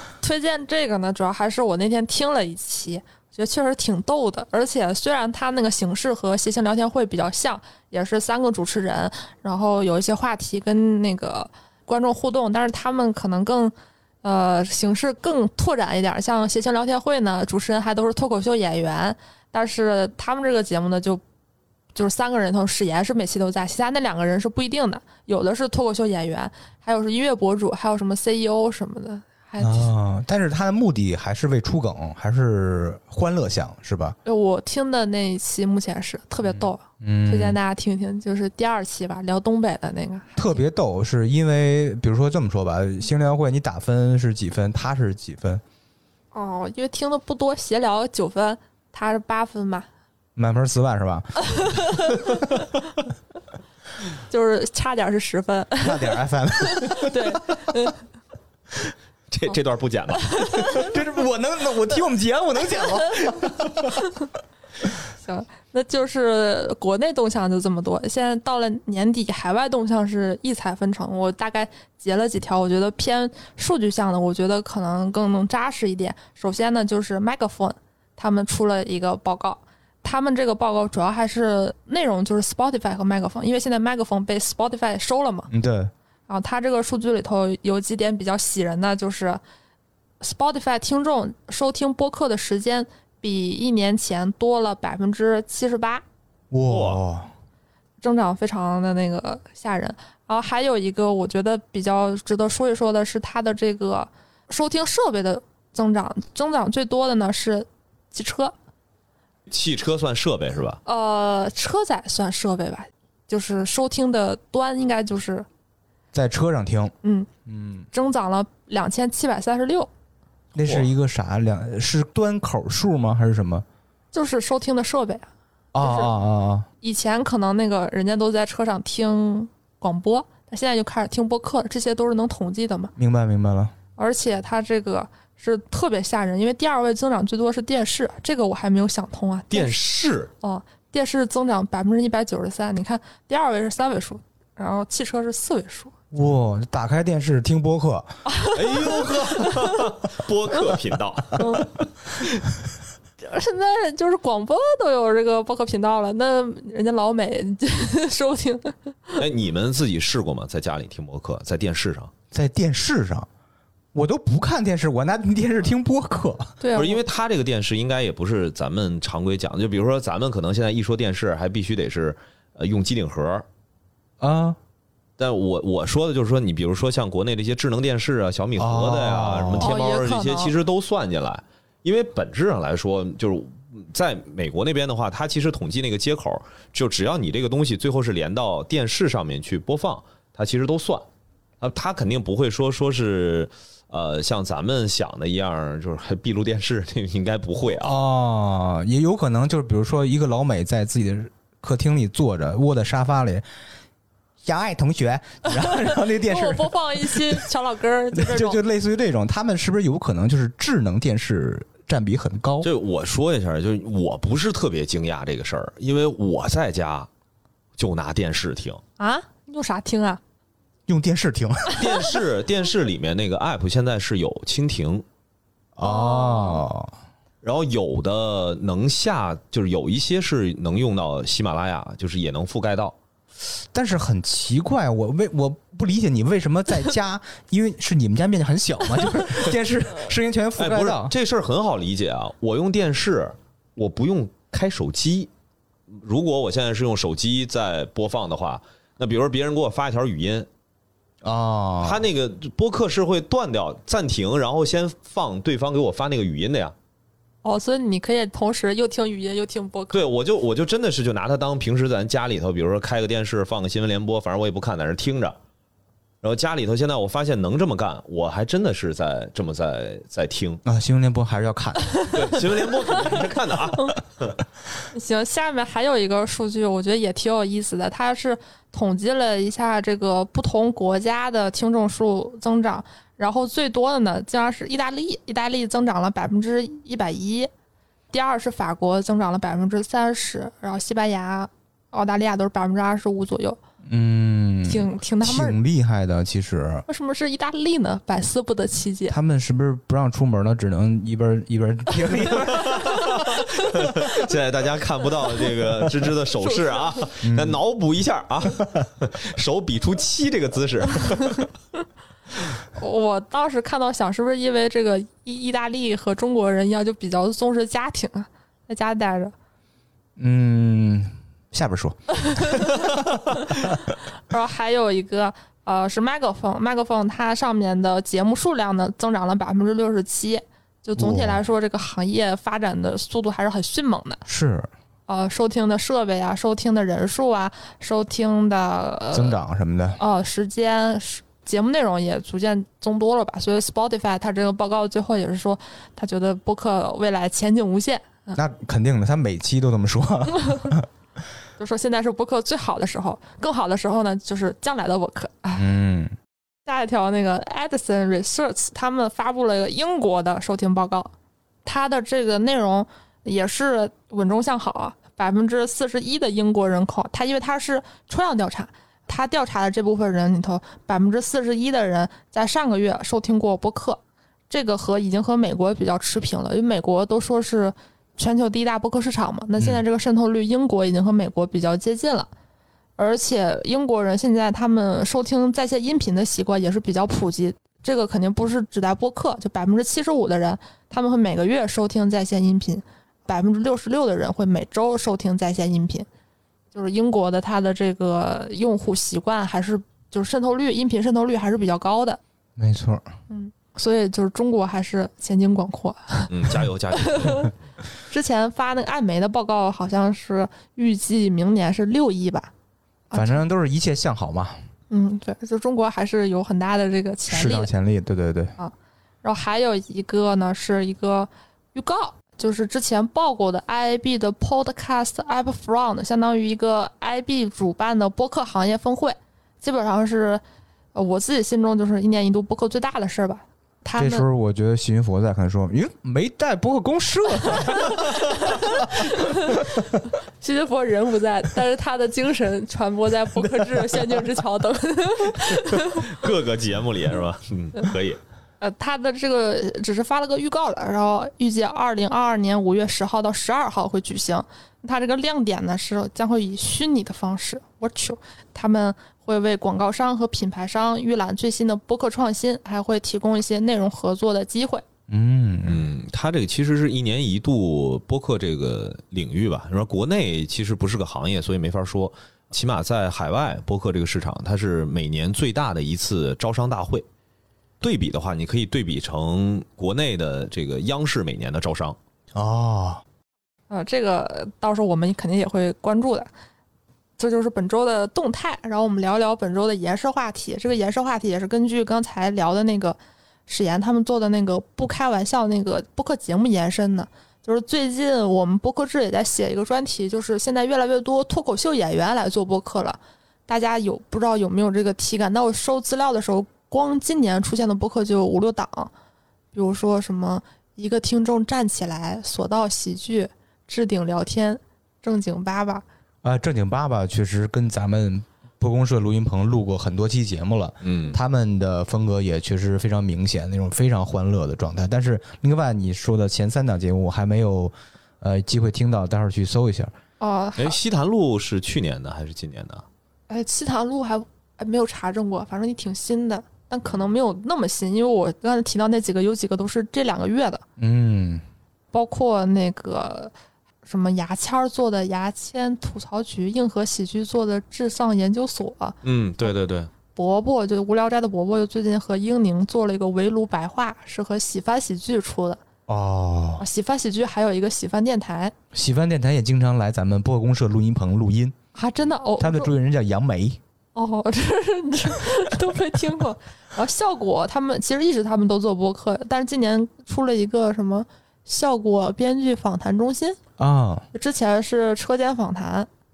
推荐这个呢，主要还是我那天听了一期，觉得确实挺逗的。而且虽然它那个形式和谐星聊天会比较像，也是三个主持人，然后有一些话题跟那个观众互动，但是他们可能更。呃，形式更拓展一点，像谐星聊天会呢，主持人还都是脱口秀演员，但是他们这个节目呢，就就是三个人头，史岩是每期都在，其他那两个人是不一定的，有的是脱口秀演员，还有是音乐博主，还有什么 CEO 什么的， 还挺啊，但是他的目的还是为出梗，还是欢乐向，是吧？呃我听的那一期目前是特别逗，嗯推荐大家听一听，就是第二期吧，聊东北的那个，特别逗，是因为比如说这么说吧，星聊会你打分是几分，他是几分，哦，因为听的不多，闲聊九分，他是八分嘛，满分四万是 吧？就是差点是十分，那点儿 FM，对，这这段不剪了，这是我能我听我们节目我能讲吗？行，那就是国内动向就这么多。现在到了年底，海外动向是异彩纷呈。我大概截了几条，我觉得偏数据向的，我觉得可能更能扎实一点。首先呢，就是 Megaphone 他们出了一个报告，他们这个报告主要还是内容就是 Spotify 和 Megaphone，因为现在 Megaphone 被 Spotify 收了嘛。 嗯，对，然后它这个数据里头有几点比较喜人的，就是 Spotify 听众收听播客的时间比一年前多了百分之七十八，哇，增长非常的那个吓人。然后还有一个我觉得比较值得说一说的是它的这个收听设备的增长，增长最多的呢是汽车，汽车算设备是吧？呃，车载算设备吧，就是收听的端应该就是在车上听，嗯嗯，增长了两千七百三十六。那是一个啥两是端口数吗？还是什么？就是收听的设备。啊就是啊啊啊！以前可能那个人家都在车上听广播，但现在就开始听播客了，这些都是能统计的嘛。明白明白了，而且它这个是特别吓人，因为第二位增长最多是电视，这个我还没有想通啊。电视哦，电视增长百分之一百九十三，你看第二位是三位数，然后汽车是四位数。哇！打开电视听播客，哎呦呵， 播客频道，嗯现在就是广播都有这个播客频道了，那人家老美 收听哎，你们自己试过吗？在家里听播客，在电视上，在电视上，我都不看电视，我拿电视听播客。对啊，不是因为它这个电视应该也不是咱们常规讲的，就比如说咱们可能现在一说电视，还必须得是呃用机顶盒。啊，但我我说的就是说，你比如说像国内这些智能电视啊、小米盒的呀、哦什么天猫哦儿也可这能些，其实都算进来，因为本质上来说，就是在美国那边的话，它其实统计那个接口，就只要你这个东西最后是连到电视上面去播放，它其实都算。啊，它肯定不会说说是。呃，像咱们想的一样，就是闭路电视， 这个应该不会啊。 哦，也有可能就是，比如说一个老美在自己的客厅里坐着，窝在沙发里，杨爱同学，然后然后那电给 我视播放一些小老歌儿，就这就种。就类似于这种，他们是不是有可能就是智能电视占比很高？这我说一下，就是我不是特别惊讶这个事儿，因为我在家就拿电视 听，啊，你用啥听啊？用电视 听电视电视里面那个 app 现在是有蜻蜓，哦，然后有的能下，就是有一些是能用到喜马拉雅，就是也能覆盖到。但是很奇怪，我为我不理解你为什么在家，因为是你们家面积很小嘛，就是 电视声音全覆哎，盖不是到。这事儿很好理解啊，我用电视，我不用开手机。如果我现在是用手机在播放的话，那比如说别人给我发一条语音，哦，他那个播客是会断掉、暂停，然后先放对方给我发那个语音的呀。哦，所以你可以同时又听语音又听播客。对，我就我就真的是就拿它当平时咱家里头，比如说开个电视放个新闻联播，反正我也不看，在那儿听着。然后家里头现在我发现能这么干，我还真的是在这么在在 听。啊，新闻联播还是要 看。对，新闻联播肯定是看的 啊。行，下面还有一个数据，我觉得也挺有意思的，它是统计了一下这个不同国家的听众数增长，然后最多的呢竟然是意大利，意大利增长了百分之一百一，第二是法国增长了百分之三十，然后西班牙、澳大利亚都是百分之二十五左右，嗯，挺挺纳闷儿的，挺厉害的，其实。为什么是意大利呢？百思不得其解。他们是不是不让出门了，只能一边一边听一边？现在大家看不到这个芝芝的手势 啊，那脑补一下 啊，手比出七这个姿势。我当时看到想，是不是因为这个意意大利和中国人一样，就比较重视家庭啊，在家待着。 嗯，下边说。然后还有一个呃是 Megaphone，Megaphone 它上面的节目数量呢增长了百分之六十七，就总体哇来说，这个行业发展的速度还是很迅猛的。是呃，收听的设备啊，收听的人数啊，收听的、呃、增长什么的，哦，时间是节目内容也逐渐增多了吧？所以 Spotify 它这个报告最后也是说，他觉得播客未来前景无限，那肯定的，他每期都 这么说。就说现在是播客最好的时候，更好的时候呢，就是将来的播客。哎，嗯，下一条那个 Edison Research 他们发布了一个英国的收听报告，它的这个内容也是稳中向好啊。百分之四十一的英国人口，他因为他是抽样调查，他调查的这部分人里头，百分之四十一的人在上个月收听过播客，这个和已经和美国比较持平了，因为美国都说是全球第一大播客市场嘛，那现在这个渗透率，英国已经和美国比较接近了。而且英国人现在他们收听在线音频的习惯也是比较普及，这个肯定不是只在播客，就百分之七十五的人他们会每个月收听在线音频，百分之六十六的人会每周收听在线音频，就是英国的它的这个用户习惯还是就是渗透率，音频渗透率还是比较高的，没错，所以就是中国还是前景广阔。啊嗯，加油加油！之前发那个艾媒的报告好像是预计明年是六亿吧，啊反正都是一切向好嘛，嗯，对，就中国还是有很大的这个潜市力的场。潜力，对对对，然后还有一个呢是一个预告，就是之前报过的 IAB 的 Podcast App Front，相当于一个 IB 主办的播客行业峰会，基本上是呃我自己心中就是一年一度播客最大的事儿吧。他这时们候我觉得徐云佛在，可能说，咦，没带博客 公社，西西佛人不在，但是他的精神传播在播客 制、仙境之桥等 各个节目里是吧？嗯，可以。呃，他的这个只是发了个预告了，然后预计二零二二年五月十号到十二号会举行。它这个亮点呢是将会以虚拟的方式 （virtual），他们会为广告商和品牌商预览最新的播客创新，还会提供一些内容合作的机会。嗯嗯嗯，它这个其实是一年一度播客这个领域吧。然后国内其实不是个行业，所以没法说。起码在海外播客这个市场，它是每年最大的一次招商大会。对比的话，你可以对比成国内的这个央视每年的招商。 哦，呃，这个到时候我们肯定也会关注的。这就是本周的动态，然后我们聊聊本周的延伸话题。这个延伸话题也是根据刚才聊的那个史岩他们做的那个不开玩笑那个播客节目延伸的。就是最近我们播客制也在写一个专题，就是现在越来越多脱口秀演员来做播客了。大家有不知道有没有这个体感？那我收资料的时候，光今年出现的播客就有五六档，比如说什么一个听众站起来，索道喜剧。置顶聊天，正经八百。啊，正经爸爸确实跟咱们播公社录音棚录过很多期节目了，嗯，他们的风格也确实非常明显，那种非常欢乐的状态。但是另外你说的前三档节目我还没有呃机会听到，待会儿去搜一下。哦，哎，西坛路是去年的还是今年的？哎，七堂路还哎没有查证过，反正也挺新的，但可能没有那么新，因为我刚才提到那几个有几个都是这两个月的，嗯，包括那个什么牙签儿做的牙签吐槽局，硬核喜剧做的智丧研究所，嗯，对对对，伯伯就无聊斋的伯伯，就最近和英宁做了一个围炉白话，是和喜翻喜剧出的。哦啊，，喜翻喜剧还有一个喜翻电台喜番电台也经常来咱们播公社录音棚录音，啊，真的哦，他们的主理人叫杨梅。哦， 这是这 都没听过。然后效果，他们其实一直他们都做播客，但是今年出了一个什么效果编剧访谈中心，啊、之前是车间访谈